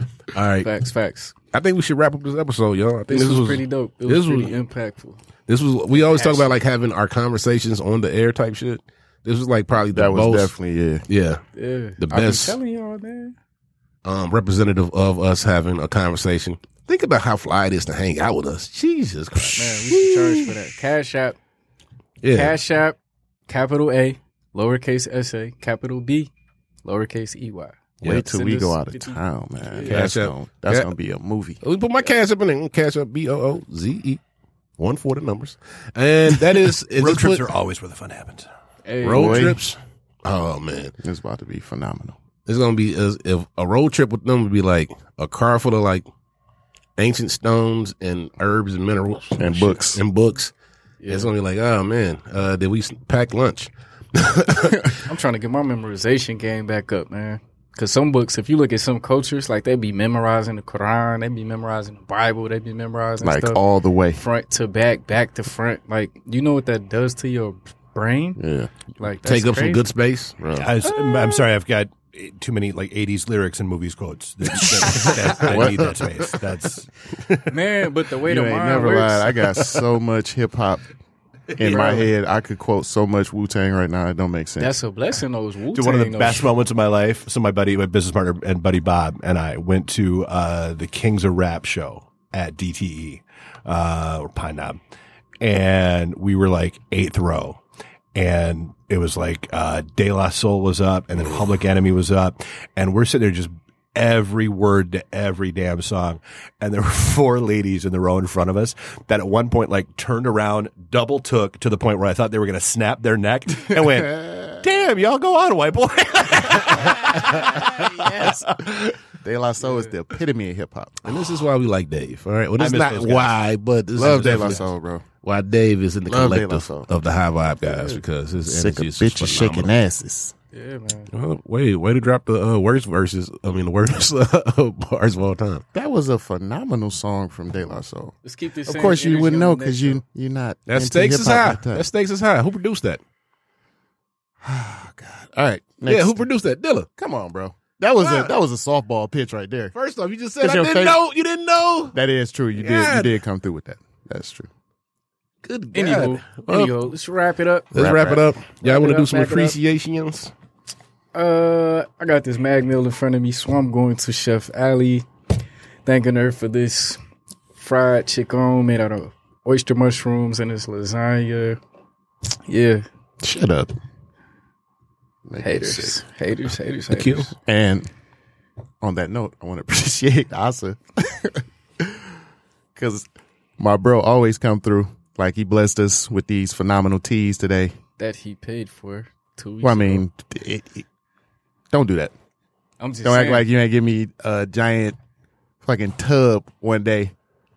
All right, facts, facts. I think we should wrap up this episode, y'all. I think This, was, pretty dope. It this was pretty was- impactful. This was we always talk about like having our conversations on the air type shit. This was like probably the That was most, definitely yeah. yeah, Yeah. The I be best- telling y'all, man. um, representative of us having a conversation. Think about how fly it is to hang out with us. Jesus Christ, Man, we should charge for that. Cash App. Yeah, Cash App, capital A, lowercase S A, capital B, lowercase E Y. Wait till we go out of 50 town, man. Yeah. That's Cash App. gonna, that's Yeah. gonna be a movie. We put my cash up in there. Cash up B O O Z E. One for the numbers, and that is, is Road trips what- are always where the fun happens. Hey, road Boy. trips. Oh man, It's about to be phenomenal. it's gonna be as if a road trip with them would be like a car full of like ancient stones and herbs and minerals And books. and books. It's gonna be like, oh man, uh, did we pack lunch? I'm trying to get my memorization game back up, man. Cause some books, if you look at some cultures, like they be memorizing the Quran, they be memorizing the Bible, they be memorizing Like stuff all the way. front to back, back to front. Like, you know what that does to your brain? Yeah. Like, Take that's up some good space. I was, I'm sorry, I've got too many like '80s lyrics and movies quotes. That, that, that, I need that space. That's man. But the way You the ain't never works, lied. I got so much hip hop in my head. I could quote so much Wu Tang right now. It don't make sense. that's a blessing. Those Wu Dude, one of the best moments of my life. So my buddy, my business partner, and buddy Bob and I went to uh, the Kings of Rap show at DTE uh, or Pine Knob, and we were like eighth row, and it was like uh, De La Soul was up, and then Public Enemy was up, and we're sitting there just every word to every damn song. And there were four ladies in the row in front of us that at one point like turned around, double took to the point where I thought they were going to snap their neck and went, damn, y'all go on, white boy. yes. De La Soul is the epitome of hip hop. And this is why we like Dave. All right. Well, this is not why, but this Love is De La Soul, bro. Why Dave is in the Love collective of the high vibe guys because his Sick of energy is just bitches shaking asses. Yeah, man. Well, wait, way to drop the uh, worst verses. I mean, the worst uh, bars of all time. That was a phenomenal song from De La Soul. Let's keep this. Of course, you wouldn't know because you you're not. That into stakes is high. like that. That stakes is high. Who produced that? Oh God. All right, next. Yeah, who produced that? Dilla. Come on, bro. That was Wow. a that was a softball pitch right there. First off, you just said I didn't favorite- know. You didn't know. That is true. You did you did come through with that. That's true. Good. God. Anywho, Well, anywho, let's wrap it up. let's Wrap, wrap, it up. Y'all want to do some back it up. appreciations? Uh, I got this mag meal in front of me, so I'm going to Chef Ali, thanking her for this fried chicken made out of oyster mushrooms and this lasagna. Yeah, Shut up. Haters, haters, haters, haters. And on that note, I want to appreciate Asa because my bro always come through. Like he blessed us with these phenomenal teas today. That he paid for two weeks. Well, I ago. mean, it, it- don't do that. I'm just Don't saying, act like you ain't give me a giant fucking tub one day.